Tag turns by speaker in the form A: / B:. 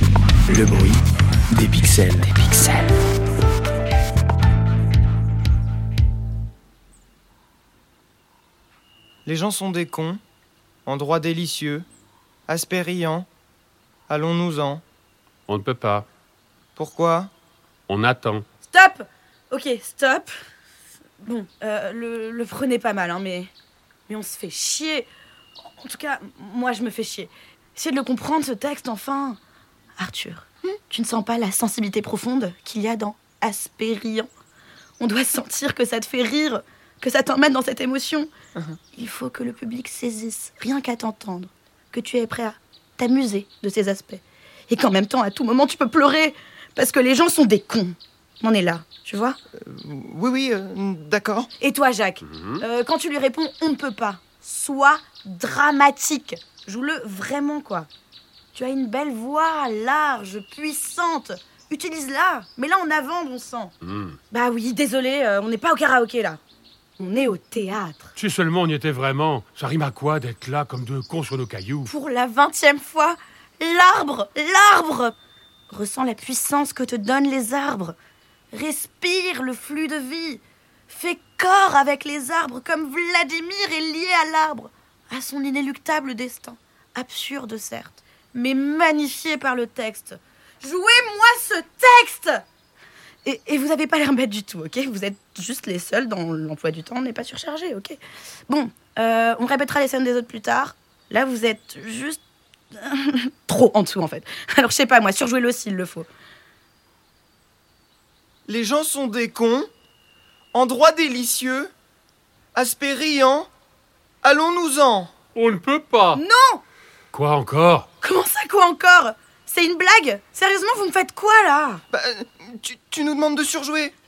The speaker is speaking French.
A: Le bruit des pixels. Des pixels.
B: Les gens sont des cons, endroit délicieux, aspect riant. Allons-nous-en.
C: On ne peut pas.
B: Pourquoi?
C: On attend.
D: Stop Ok, stop. Bon, euh, le, le prenez pas mal, hein, mais, mais on se fait chier. En tout cas, moi, je me fais chier. Essayez de le comprendre, ce texte, enfin. Arthur, tu ne sens pas la sensibilité profonde qu'il y a dans Aspériant On doit sentir que ça te fait rire, que ça t'emmène dans cette émotion. Il faut que le public saisisse, rien qu'à t'entendre, que tu es prêt à t'amuser de ces aspects. Et qu'en même temps, à tout moment, tu peux pleurer, parce que les gens sont des cons. On est là, tu vois?
B: Oui, oui, euh, d'accord.
D: Et toi, Jacques, euh, quand tu lui réponds on ne peut pas, sois dramatique. Joue-le vraiment, quoi. Tu as une belle voix, large, puissante. Utilise-la. Mets-la en avant, bon sang.
C: Hmm.
D: Bah oui, désolé, euh, on n'est pas au karaoké, là. On est au théâtre.
C: Si seulement on y était vraiment, ça rime à quoi d'être là comme deux cons sur nos cailloux?
D: Pour la vingtième fois, l'arbre, l'arbre Ressens la puissance que te donnent les arbres. Respire le flux de vie. Fais corps avec les arbres comme Vladimir est lié à l'arbre, à son inéluctable destin. Absurde certes, mais magnifié par le texte. Jouez-moi ce texte et, et vous n'avez pas l'air bête du tout, ok? Vous êtes juste les seuls dans l'emploi du temps, on n'est pas surchargé, ok? Bon, euh, on répétera les scènes des autres plus tard. Là, vous êtes juste trop en dessous, en fait. Alors, je sais pas, moi, surjouez-le s'il le faut.
B: Les gens sont des cons, endroit délicieux, aspect riant. Allons-nous-en.
C: On ne peut pas.
D: Non
C: Quoi encore?
D: Comment ça, quoi encore? C'est une blague? Sérieusement, vous me faites quoi, là?
B: Bah, euh, tu, tu nous demandes de surjouer.